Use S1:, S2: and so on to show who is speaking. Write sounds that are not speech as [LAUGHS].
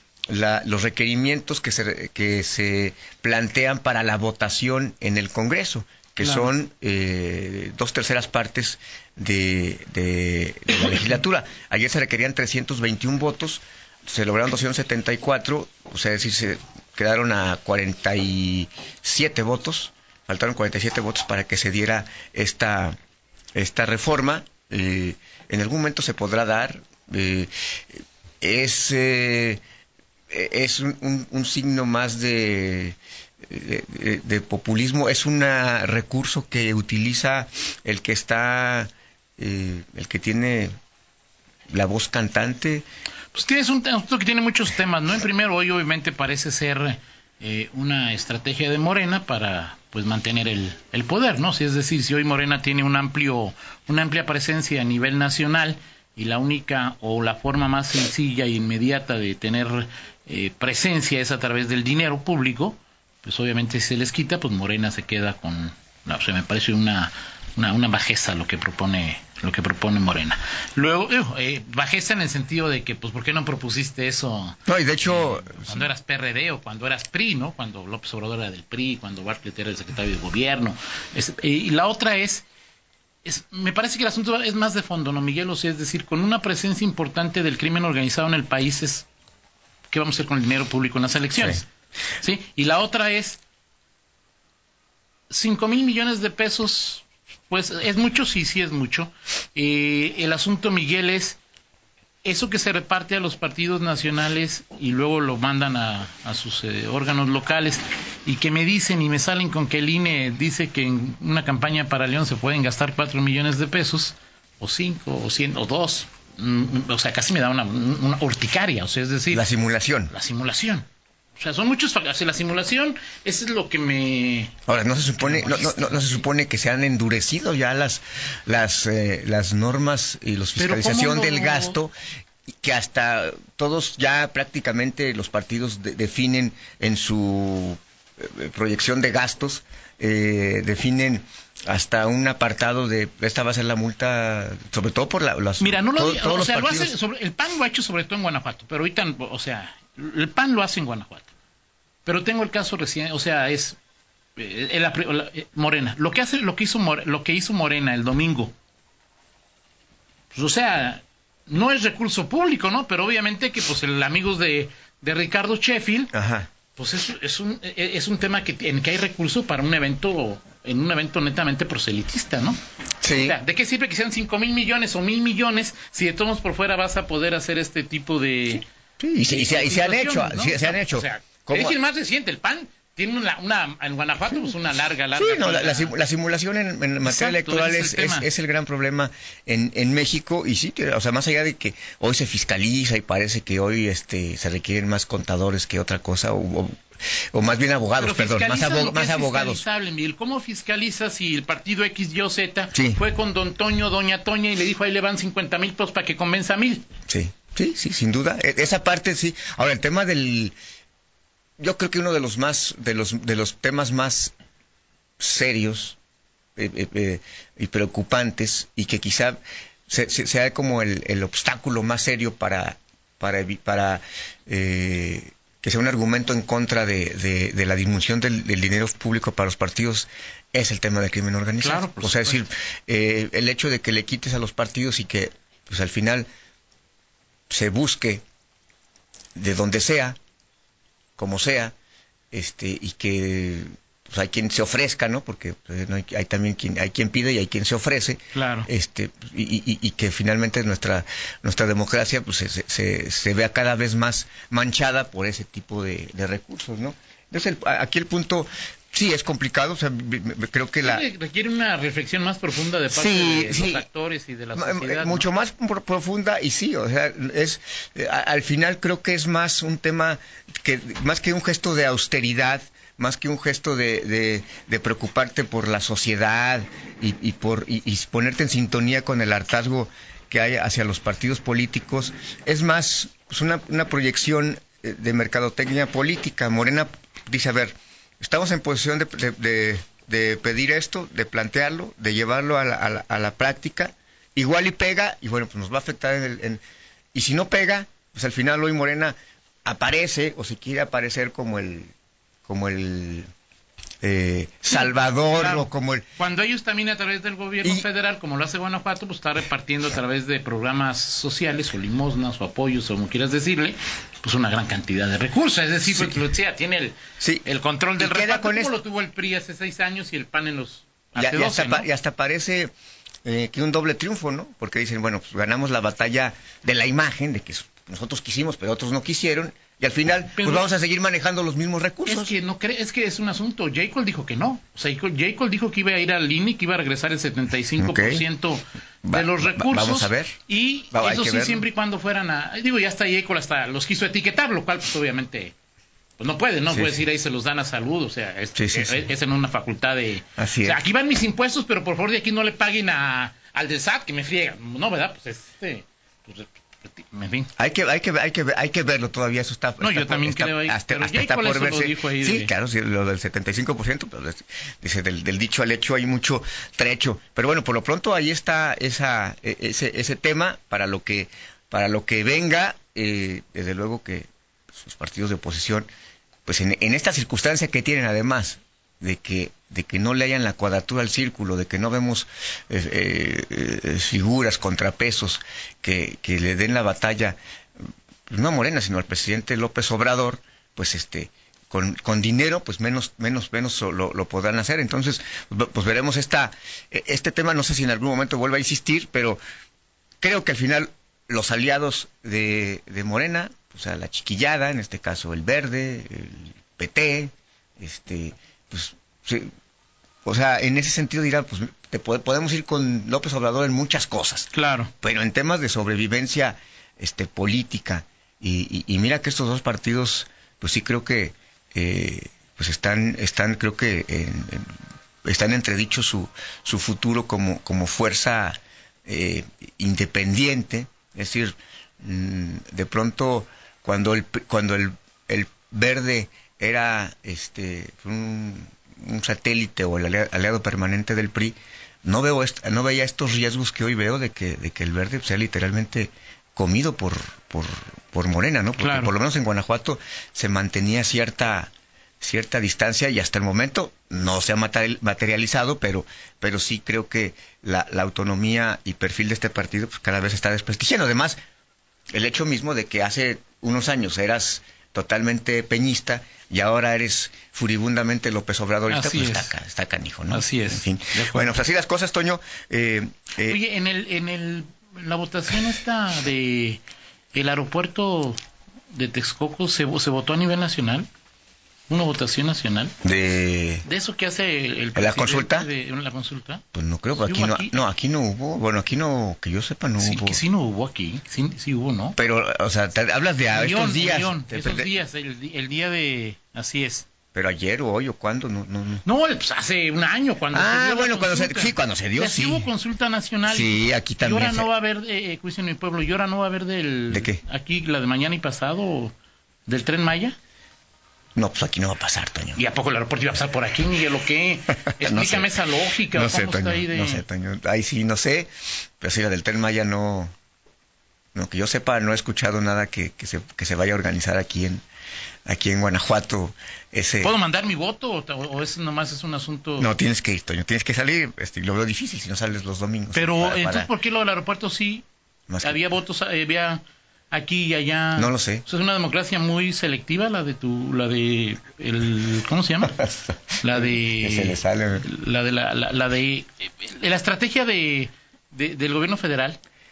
S1: la, los requerimientos que se, que se plantean para la votación en el Congreso, que claro. son eh, dos terceras partes de, de, de la legislatura. Ayer se requerían 321 votos, se lograron 274, o sea, decir, se quedaron a 47 votos, faltaron 47 votos para que se diera esta, esta reforma. Eh, en algún momento se podrá dar. Eh, es eh, es un, signo más de, de, de, populismo, es un recurso que utiliza el que está, el que tiene la voz cantante.
S2: Pues tienes un asunto que tiene muchos temas, ¿no? En primero, hoy obviamente parece ser eh, una estrategia de Morena para pues mantener el, el poder, ¿no? Si es decir, si hoy Morena tiene un amplio, una amplia presencia a nivel nacional y la única o la forma más sencilla e inmediata de tener eh, presencia es a través del dinero público, pues obviamente si se les quita, pues Morena se queda con, no, o sea, me parece una, una, una bajeza lo que propone lo que propone Morena. Luego, eh, bajeza en el sentido de que, pues, ¿por qué no propusiste eso?
S1: No, y de hecho...
S2: Eh, cuando eras PRD o cuando eras PRI, ¿no? Cuando López Obrador era del PRI, cuando Bartlett era el secretario de gobierno. Es, y la otra es, es, me parece que el asunto es más de fondo, ¿no, Miguel? O sea, es decir, con una presencia importante del crimen organizado en el país es, ¿qué vamos a hacer con el dinero público en las elecciones? Sí. ¿Sí? Y la otra es, cinco mil millones de pesos pues es mucho, sí, sí es mucho. Eh, el asunto, Miguel, es eso que se reparte a los partidos nacionales y luego lo mandan a, a sus eh, órganos locales y que me dicen y me salen con que el INE dice que en una campaña para León se pueden gastar cuatro millones de pesos, o cinco, o cien, o dos. Mm, o sea, casi me da una, una urticaria, o sea, es decir...
S1: La simulación.
S2: La simulación. O sea, son muchos factores. La simulación, eso es lo que me.
S1: Ahora, no se supone, no, no, no, se supone que se han endurecido ya las las eh, las normas y la fiscalización del gasto que hasta todos ya prácticamente los partidos de, definen en su proyección de gastos eh, definen hasta un apartado de esta va a ser la multa sobre todo por la, las
S2: mira no lo todo, o sea lo hace sobre, el PAN lo ha hecho sobre todo en Guanajuato pero ahorita o sea el PAN lo hace en Guanajuato. Pero tengo el caso recién, o sea, es eh, el, el, Morena. Lo que hace, lo que hizo, lo que hizo Morena el domingo. Pues, o sea, no es recurso público, ¿no? Pero obviamente que pues el amigos de, de Ricardo Sheffield,
S1: Ajá.
S2: Pues es, es un e, es un tema que en que hay recurso para un evento en un evento netamente proselitista, ¿no?
S1: Sí.
S2: O sea, ¿de qué sirve que sean cinco mil millones o mil millones si de todos por fuera vas a poder hacer este tipo de
S1: Sí, y, se, y se- y se han hecho, han hecho.
S2: O sea,
S1: ¿Cómo?
S2: es el más reciente, el PAN tiene una, una en Guanajuato pues una larga, larga.
S1: Sí, no, la, la la simulación en, en materia
S2: Exacto,
S1: electoral es,
S2: es el
S1: es, el gran problema en, en México y sí, o sea, más allá de que hoy se fiscaliza y parece que hoy este, se requieren más contadores que otra cosa, o, o- o más bien abogados,
S2: Pero
S1: perdón, más,
S2: fiscalizas
S1: abo-
S2: lo que
S1: más abogados.
S2: Miguel. ¿Cómo fiscalizas si el partido X, Y o Z
S1: Sí.
S2: fue con Don Toño, Doña Toña y le dijo ahí le van 50 mil pesos para que convenza a mil?
S1: Sí, sí, sí, sin duda. E- Esa parte sí. Ahora, el tema del... Yo creo que uno de los más, de los, de los temas más serios eh, eh, eh, y preocupantes y que quizá se- se- sea como el, el obstáculo más serio para, para, para eh, que sea un argumento en contra de, de- de la disminución del, del dinero público para los partidos es el tema del crimen organizado.
S2: Claro, por
S1: o sea, es decir, eh, el hecho de que le quites a los partidos y que pues al final se busque de donde sea, como sea, este, y que pues, hay quien se ofrezca, ¿no? Porque pues, no hay, hay también quien hay quien pide y hay quien se ofrece,
S2: Claro.
S1: este, y, y- y que finalmente nuestra nuestra democracia pues se, se, se vea cada vez más manchada por ese tipo de, de recursos, ¿no? Entonces el- aquí el punto sí es complicado, o sea, creo que la
S2: Requiere una reflexión más profunda de parte
S1: Sí,
S2: de
S1: sí.
S2: los actores y de la
S1: Ma-
S2: sociedad. ¿no?
S1: mucho más pro- profunda y sí, o sea, es eh, al final creo que es más un tema que más que un gesto de austeridad, más que un gesto de, de- de preocuparte por la sociedad y, y por y, y ponerte en sintonía con el hartazgo que hay hacia los partidos políticos, es más pues, una, una proyección eh, de mercadotecnia política. Morena dice, a ver, estamos en posición de, de- de- pedir esto, de plantearlo, de llevarlo a la, a la- a la práctica, igual y pega, y bueno, pues nos va a afectar en el... en- y si no pega, pues al final hoy Morena aparece o se quiere aparecer como el como el eh, Salvador
S2: Claro.
S1: o como el...
S2: Cuando ellos también a través del gobierno
S1: Y-
S2: federal, como lo hace Guanajuato, pues está repartiendo a través de programas sociales o limosnas o apoyos, o como quieras decirle, pues una gran cantidad de recursos. Es decir,
S1: Sí.
S2: pues, tiene el,
S1: Sí.
S2: el control del reparto, como
S1: esto.
S2: lo tuvo el PRI hace seis años y el PAN en los
S1: Y,
S2: hace
S1: y
S2: 12,
S1: hasta, y hasta parece eh, que un doble triunfo, ¿no? Porque dicen, bueno, pues ganamos la batalla de la imagen, de que s- nosotros quisimos, pero otros no quisieron, y al final,
S2: Pero-
S1: pues vamos a seguir manejando los mismos recursos.
S2: Es que no cree, es que es un asunto. J. Cole dijo que no. O sea, J. Cole dijo que iba a ir al INE, que iba a regresar el 75%
S1: Va-
S2: de los
S1: va-
S2: recursos.
S1: vamos a ver.
S2: Y
S1: Va-
S2: eso sí,
S1: verlo.
S2: siempre y cuando fueran a. Digo, ya está J. Cole hasta los quiso etiquetar, lo cual, pues obviamente. Pues no puede, no
S1: Sí,
S2: puede decir ahí se los dan a salud, o sea, es,
S1: Sí, sí,
S2: es-
S1: sí.
S2: es en una facultad de...
S1: Así
S2: o sea,
S1: es.
S2: aquí van mis impuestos, pero por favor de aquí no le paguen a, al del SAT, que me friegan. No, ¿verdad? Pues este... pues, en fin.
S1: Hay que, hay que, hay que, hay que verlo todavía, eso está.
S2: No,
S1: está
S2: yo también
S1: está-
S2: creo ahí,
S1: Hasta, hasta está por verse.
S2: dijo ahí
S1: sí,
S2: de-
S1: claro, sí, lo del 75%, pero dice, del, del dicho al hecho hay mucho trecho. Pero bueno, por lo pronto ahí está esa, e- ese, ese tema para lo que, para lo que venga, eh, desde luego que sus partidos de oposición, pues en, en esta circunstancia que tienen además, de que de que no le hayan la cuadratura al círculo, de que no vemos eh, eh, eh, figuras, contrapesos que, que le den la batalla, pues no a Morena, sino al presidente López Obrador, pues este con, con dinero, pues menos menos menos lo, lo podrán hacer. Entonces, pues veremos esta eh, este tema, no sé si en algún momento vuelva a insistir, pero creo que al final los aliados de, de Morena, o sea, la chiquillada, en este caso el Verde, el PT, este, pues, sí, o sea, en ese sentido dirá, pues te po- podemos ir con López Obrador en muchas cosas,
S2: Claro.
S1: pero en temas de sobrevivencia este, política, y, y- y mira que estos dos partidos, pues sí creo que, eh, pues están, están creo que, en, en- están entredicho su, su futuro como, como fuerza eh, independiente, es decir, mm, de pronto cuando el, cuando el, el verde era este un, un satélite o el alia- aliado permanente del PRI, no veo est- no veía estos riesgos que hoy veo de que, de que el verde sea literalmente comido por, por, por Morena, ¿no? Porque
S2: Claro.
S1: por lo menos en Guanajuato se mantenía cierta cierta distancia y hasta el momento no se ha materializado, pero, pero sí creo que la, autonomía y perfil de este partido pues, cada vez está desprestigiando. Además, el hecho mismo de que hace unos años eras totalmente peñista y ahora eres furibundamente López Obradorista, pues está, está, canijo, ¿no?
S2: Así es.
S1: Bueno, pues así las cosas, Toño.
S2: Eh, eh, Oye, en el, en el, la votación esta de el aeropuerto de Texcoco se, se votó a nivel nacional una votación nacional
S1: de
S2: de eso que hace el
S1: la consulta
S2: de, la consulta
S1: pues no creo aquí no no aquí no hubo bueno aquí no que yo sepa no
S2: sí,
S1: hubo.
S2: que sí no hubo aquí sí, sí hubo no
S1: pero o sea hablas de estos días
S2: esos días el, el, día de así es.
S1: Pero ayer o hoy o cuándo no no no,
S2: no pues hace un año cuando
S1: ah, se dio bueno cuando se, sí cuando se dio sí
S2: hubo consulta nacional.
S1: Sí aquí también
S2: y ahora no va a haber eh, eh, juicio en mi pueblo y ahora no va a haber del
S1: de qué
S2: aquí la de mañana y pasado del tren Maya
S1: no, pues aquí no va a pasar, Toño.
S2: ¿Y a poco el aeropuerto iba a pasar por aquí, Miguel, o qué? [LAUGHS] Explícame esa lógica.
S1: No sé, Toño, no sé, Toño. Ahí sí, no sé. Pero sí, la del Tren Maya no... No, que yo sepa, no he escuchado nada que, que, se, que se vaya a organizar aquí en, aquí en Guanajuato. Ese...
S2: ¿Puedo mandar mi voto o, o es nomás es un asunto...?
S1: No, tienes que ir, Toño, tienes que salir. Este, lo veo difícil si no sales los domingos.
S2: Pero, entonces, ¿por qué lo del aeropuerto sí? había votos, había aquí y allá.
S1: No lo sé.
S2: es una democracia muy selectiva la de tu, la de el, ¿cómo se llama? La de. [LAUGHS]
S1: se le sale.
S2: La de la, la, de la estrategia de, del gobierno federal.